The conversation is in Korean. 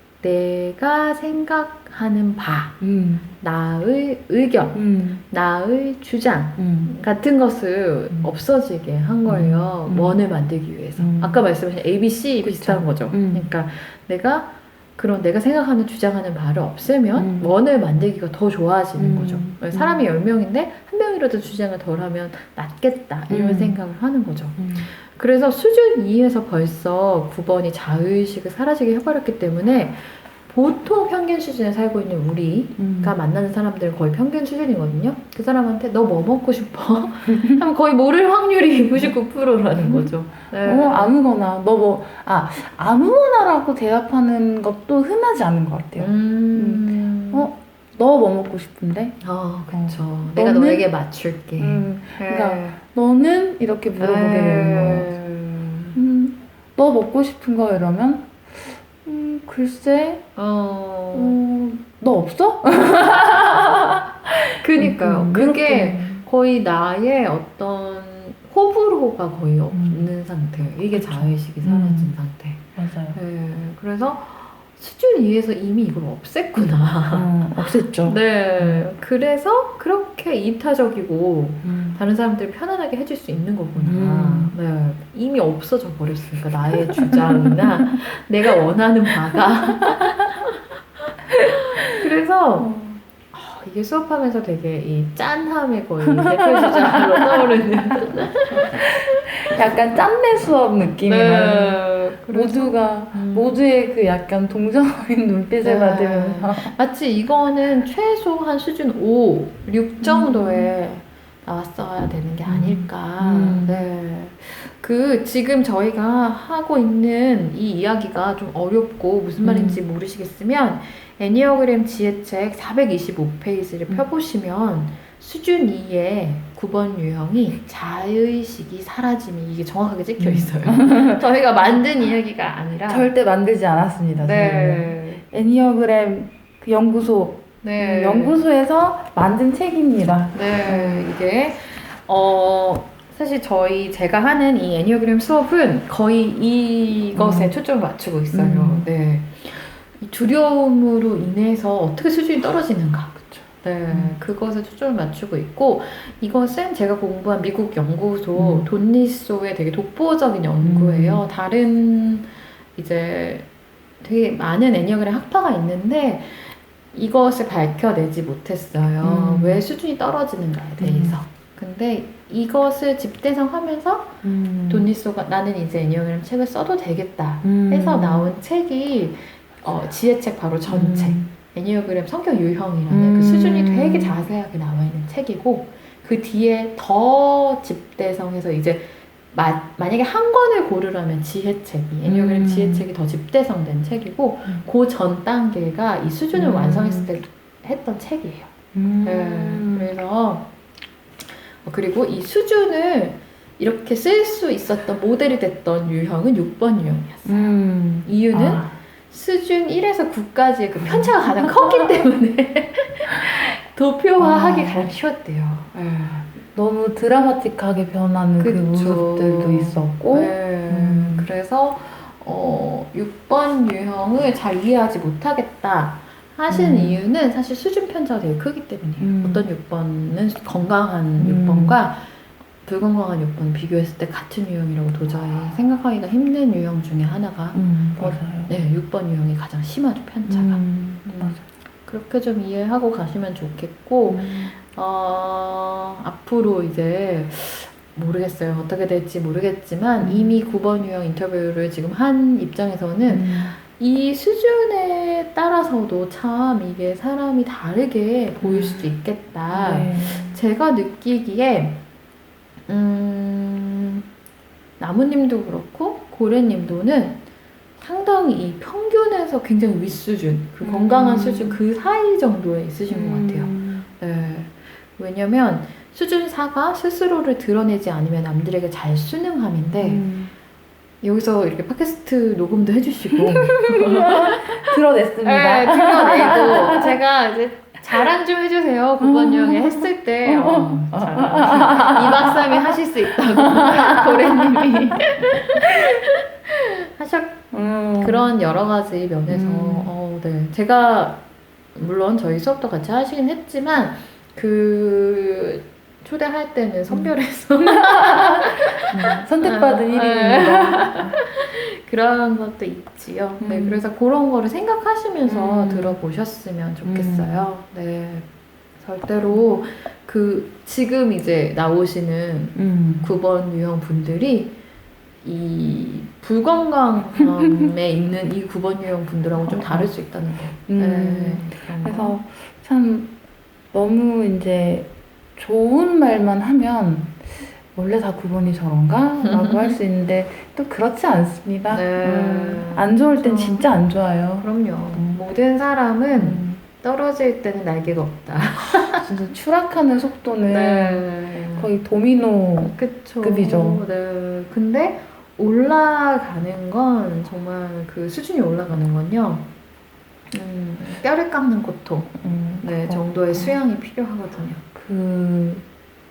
내가 생각하는 바, 음. 나의 의견, 음. 나의 주장 음. 같은 것을 음. 없어지게 한 거예요. 음. 원을 만들기 위해서. 음. 아까 말씀하신 A, B, C 그쵸. 비슷한 거죠. 음. 그러니까 내가 그런 내가 생각하는 주장하는 바를 없애면 음. 원을 만들기가 더 좋아지는 음. 거죠. 음. 사람이 10명인데 한 명이라도 주장을 덜 하면 낫겠다 이런 음. 생각을 하는 거죠. 음. 그래서 수준 2에서 벌써 9번이 자의식을 사라지게 해버렸기 때문에 보통 평균 수준에 살고 있는 우리가 음. 만나는 사람들은 거의 평균 수준이거든요. 그 사람한테 너 뭐 먹고 싶어? 하면 거의 모를 확률이 99%라는 거죠. 네. 어, 아무거나. 너 뭐, 아, 아무거나라고 대답하는 것도 흔하지 않은 것 같아요. 음. 어? 너 뭐 먹고 싶은데? 아, 그쵸. 어. 내가 너는? 너에게 맞출게. 음. 네. 그러니까 너는? 이렇게 물어보게 되는 거예요. 네. 음, 너 먹고 싶은 거 이러면? 음, 글쎄, 어. 음, 너 없어? 그니까요. 음, 그게. 거의 나의 어떤 호불호가 거의 음. 없는 상태. 이게 그쵸. 자의식이 음. 사라진 상태. 맞아요. 네. 그래서 수준 2에서 이미 이걸 없앴구나. 음, 없앴죠. 네. 그래서 그렇게 이타적이고 음. 다른 사람들을 편안하게 해줄 수 있는 거구나. 음. 네. 이미 없어져 버렸으니까 나의 주장이나 내가 원하는 바가. 그래서 어. 아, 이게 수업하면서 되게 이 짠함의 거의 대표 주장으로 떠오르는. 약간 짬내 수업 느낌이. 네. 모두가 음. 모두의 그 약간 동정적인 눈빛을 네. 받으면서 마치 이거는 최소 한 수준 5, 6 정도에 나왔어야 되는 게 음. 아닐까. 음. 네. 그 지금 저희가 하고 있는 이 이야기가 좀 어렵고 무슨 말인지 음. 모르시겠으면 애니어그램 지혜책 425페이지를 음. 펴보시면 수준 2의 9번 유형이 자의식이 사라짐이 이게 정확하게 찍혀 음. 있어요. 저희가 만든 이야기가 아니라 절대 만들지 않았습니다. 저희는. 네. 애니어그램 그 연구소 네. 음, 연구소에서 만든 책입니다. 네, 이게 어 사실 저희 제가 하는 이 애니어그램 수업은 거의 이것에 음. 초점을 맞추고 있어요. 음. 네. 이 두려움으로 인해서 어떻게 수준이 떨어지는가. 네, 음. 그것에 초점을 맞추고 있고 이것은 제가 공부한 미국 연구소 음. 돈리소의 되게 독보적인 연구예요. 다른 이제 되게 많은 애니어그램 학파가 있는데 이것을 밝혀내지 못했어요. 음. 왜 수준이 떨어지는가에 대해서. 근데 이것을 집대성하면서 음. 돈니소가 나는 이제 애니어그램 책을 써도 되겠다 음. 해서 나온 책이 어, 지혜책 바로 전책 음. 애니어그램 성격 유형이라는 음. 그 수준이 되게 자세하게 나와 있는 책이고 그 뒤에 더 집대성해서 이제 마, 만약에 한 권을 고르라면 지혜책이 애니어그램 음. 지혜책이 더 집대성된 책이고 음. 그전 단계가 이 수준을 음. 완성했을 때 했던 책이에요. 음. 네, 그래서 어, 그리고 이 수준을 이렇게 쓸 수 있었던 모델이 됐던 유형은 6번 유형이었어요. 음. 이유는 아. 수준 1에서 9까지의 그 편차가 가장 컸기 때문에 도표화하기 아. 가장 쉬웠대요. 네. 너무 드라마틱하게 변하는 그 그쵸. 모습들도 있었고 네. 음. 그래서 어, 6번 유형을 잘 이해하지 못하겠다 하신 음. 이유는 사실 수준 편차가 되게 크기 때문이에요. 음. 어떤 6번은 건강한 음. 6번과 불건강한 6번 비교했을 때 같은 유형이라고 도저히 생각하기가 힘든 유형 중에 하나가 음, 어, 맞아요. 네, 6번 유형이 가장 심하죠, 편차가. 음, 음. 맞아요. 그렇게 좀 이해하고 가시면 좋겠고, 음. 어, 앞으로 이제 모르겠어요. 어떻게 될지 모르겠지만 음. 이미 9번 유형 인터뷰를 지금 한 입장에서는 음. 이 수준에 따라서도 참 이게 사람이 다르게 보일 수도 있겠다. 네. 제가 느끼기에 음, 나무님도 그렇고 고래님도는 상당히 이 평균에서 굉장히 윗수준, 그 음. 건강한 수준 그 사이 정도에 있으신 것 같아요. 음. 네. 왜냐면 수준 4가 스스로를 드러내지 않으면 남들에게 잘 순응함인데 음. 여기서 이렇게 팟캐스트 녹음도 해주시고 드러냈습니다. 네, 드러내고 제가 이제 자랑 좀 해주세요. 9번 유형에 했을 때 어, 자랑. 2박 3일 하실 수 있다고 고래님이 하셨 음. 그런 여러 가지 면에서 음. 어, 네. 제가 물론 저희 수업도 같이 하시긴 했지만 그 초대할 때는 선별해서 음, 선택받은 아, 1인입니다. 그런 것도 있지요. 네, 음. 그래서 그런 거를 생각하시면서 음. 들어보셨으면 좋겠어요. 네. 절대로 그 지금 이제 나오시는 음. 9번 유형 분들이 이 불건강함에 있는 이 9번 유형 분들하고 좀 다를 수 있다는 거. 음. 네. 그래서 참 너무 이제 좋은 말만 하면 원래 다 9번이 저런가? 라고 할 수 있는데 또 그렇지 않습니다. 네. 음, 안 좋을 땐 그렇죠. 진짜 안 좋아요. 그럼요. 음. 모든 사람은 음, 떨어질 때는 날개가 없다. 진짜 추락하는 속도는 네. 거의 도미노 그쵸. 급이죠. 네. 근데 올라가는 건 정말 그 수준이 올라가는 건요. 음, 뼈를 깎는 고통. 음, 네, 그거. 정도의 수양이 필요하거든요. 그